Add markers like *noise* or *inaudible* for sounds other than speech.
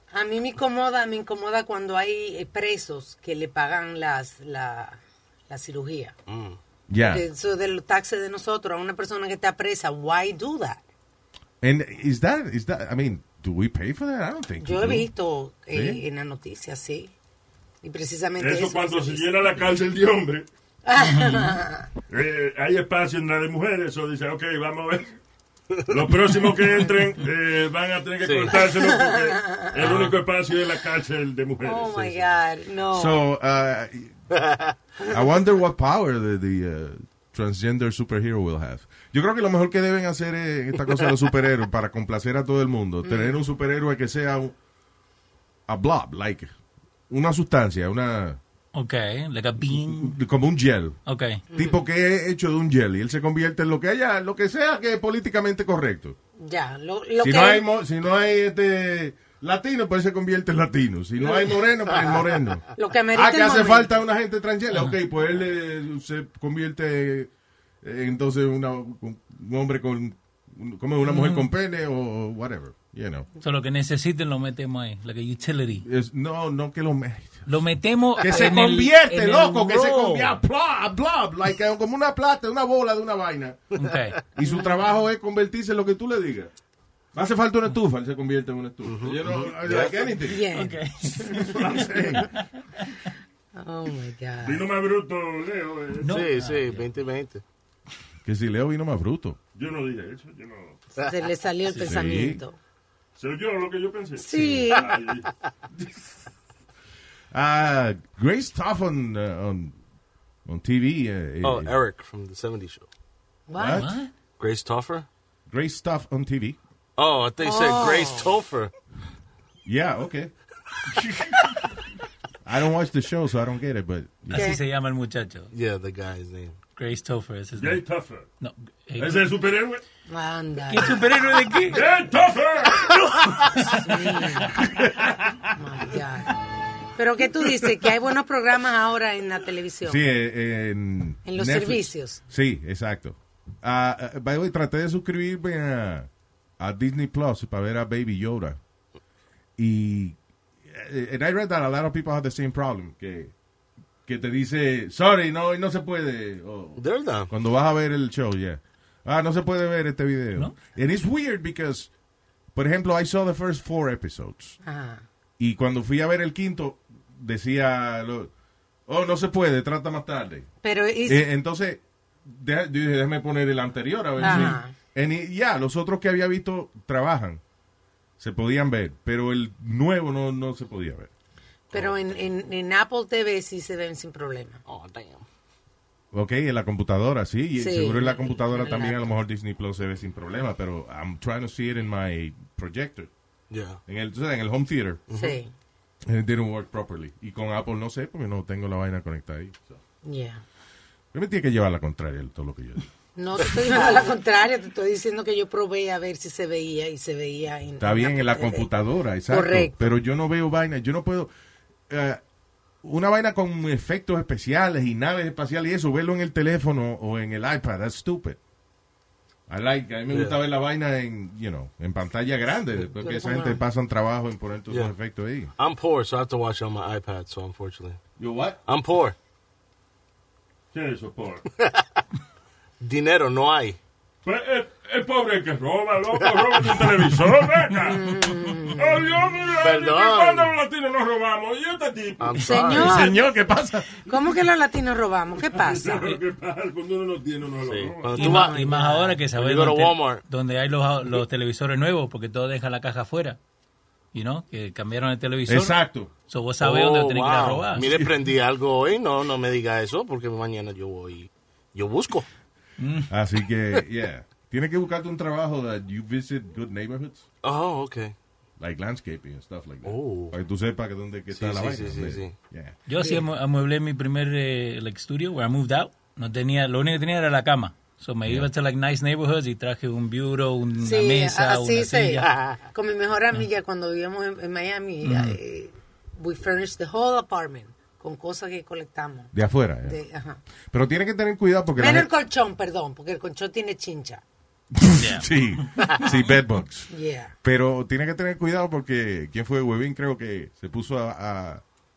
A mí me incomoda, me incomoda cuando hay eh, presos que le pagan las, la, la cirugía. Ah. Ya. Eso de los taxes de nosotros, a una persona que está presa, why do that? And is that, is that, I mean, do we pay for that? I don't think Yo we he do. visto eh, ¿Sí? en la noticia, sí. Y precisamente eso. Eso cuando se dice. llena la cárcel de hombre, eh, hay espacio en la de mujeres. Eso dice, ok, vamos a ver. Los próximos que entren eh, van a tener que Sí. cortárselo porque el Ah. único espacio es la cárcel de mujeres. Oh my Sí, sí. God, no. So, uh, I wonder what power the, the uh, transgender superhero will have. Yo creo que lo mejor que deben hacer es en esta cosa de los superhéroes para complacer a todo el mundo. Tener un superhéroe que sea un- a blob, like una sustancia, una... Ok, like a bean. Como un gel. Ok. Tipo que es hecho de un gel y él se convierte en lo que haya, lo que sea que es políticamente correcto. Ya, lo, lo si, que no hay, mo- si no hay este latino, pues se convierte en latino. Si no hay moreno, pues es moreno. *laughs* lo que merece Ah, que hace falta una gente transgénero. Ok, pues él eh, se convierte eh, entonces una- un hombre con. un- como una mujer Ujú. con pene o whatever. You know. So, lo que necesiten lo metemos ahí, like a utility. Es- no, no que lo me- Lo metemos Que se en el- convierte, en el loco, que se roll. convierte. Blob, blob, like, eh, como una plata, una bola de una vaina. *laughs* Ok. Y su trabajo es convertirse en lo que tú le digas. Hace falta una estufa, él se convierte en una estufa. Yo no, I like anything. Bien. That's what I'm saying. Oh my God. Vino más bruto, Leo. eh. Sí, sí, 2020. Que si Leo vino más bruto. Yo no dije eso, yo no. Se le salió el Sí. pensamiento. ¿Se oyó lo que yo pensé? Sí. Ay, Ah, great stuff on, uh, on, on TV. eh, eh, Oh, Eric from the 70s show. What? ¿Ah? Grace Toffer? Great stuff on TV. Oh, I think you said Grace Toffer. Yeah, okay. *laughs* I don't watch the show, so I don't get it, but... Así se llama el muchacho. Yeah, the guy's name. Grace Topher. Ese es Jay Tuffer. No. eh, ¿Ese es superhéroe? Anda. ¿Qué superhéroe de qué? ¡Jay Tuffer! *laughs* Pero que tú dices que hay buenos programas ahora en la televisión. Sí, eh, en... En los servicios. Sí, exacto. Ah, ah, by the way, traté de suscribirme a, a Disney Plus para ver a Baby Yoda. Y... eh, And I read that a lot of people have the same problem, que, que te dice, sorry, no, hoy no se puede, o- De verdad. Cuando vas a ver el show, yeah. Ah, no se puede ver este video. And it's weird because, por ejemplo, I saw the first four episodes. Ajá. Y cuando fui a ver el quinto, decía, lo- oh, no se puede, trata más tarde. Pero y- Eh, entonces, deja- yo dije, déjame poner el anterior a ver Ajá. si. And it- yeah, los otros que había visto trabajan. Se podían ver, pero el nuevo no, no se podía ver. pero en, en, en Apple TV sí se ven sin problema. Oh, damn. Ok, en la computadora, sí. y Sí, seguro en la en computadora la también a lo mejor Disney Plus se ve sin problema, pero I'm trying to see it in my projector. Yeah. En el, tú sabes, en el home theater. Sí. It didn't work properly. Y con Apple no sé, porque no tengo la vaina conectada ahí. so. Yeah. Yo me tiene que llevar la contraria de todo lo que yo digo. No te *laughs* estoy diciendo la contraria, te estoy diciendo que yo probé a ver si se veía y se veía en Está bien en la Apple TV. computadora, exacto. Correcto. Pero yo no veo vaina. Yo no puedo... eh, una vaina con efectos especiales y naves espaciales y eso, verlo en el teléfono o en el iPad, that's stupid. I like, a mí me Yeah. gusta ver la vaina en, you know, en pantalla grande, porque esa gente pasa un trabajo en poner todos Yeah. esos efectos ahí. I'm poor, so I have to watch it on my iPad, so unfortunately. You what? I'm poor. ¿Qué es eso, por? Dinero no hay. Pues el, el pobre que roba, loco, roba tu televisor, venga. Oh, Dios mío, Perdón. ¿cuándo los latinos nos robamos? ¿Y este tipo? *laughs* I'm sorry. Señor, Señor, ¿qué pasa? ¿cómo que los latinos robamos? ¿Qué pasa? Lo que pasa cuando uno no tiene, uno Sí. lo roba. Cuando Y tú más, vas, y más ahora que sabes You go to dónde- Walmart. donde hay los, los televisores nuevos, porque todo deja la caja afuera. You know, que cambiaron el televisor. Exacto. So vos sabés dónde Oh, tenés que ir a wow. robar. Mire, prendí algo hoy. No, no me diga eso, porque mañana yo voy. Yo busco. Así que, yeah. Tienes que buscarte un trabajo that you visit good neighborhoods, Oh, okay. like landscaping and stuff like that. Oh. Para que tú sepas que dónde que Sí, está la vaina. sí, sí, sí, hombre. sí. Yeah. Yo sí amue- amueblé mi primer eh, like, studio, where I moved out. No tenía, lo único que tenía era la cama. So me iba a like nice neighborhoods y traje un bureau, una Sí, mesa, así una se. Ah. silla. Con mi mejor amiga cuando vivíamos en, en Miami, eh, we furnished the whole apartment con cosas que colectamos. De afuera. yeah. De- ajá. Pero tienes que tener cuidado porque... la Menos el gente- colchón, perdón, porque el colchón tiene chincha. Yeah. *laughs* sí, sí, bedbugs. Yeah. Pero tienes que tener cuidado porque... ¿Quién fue? Webin creo que se puso a... a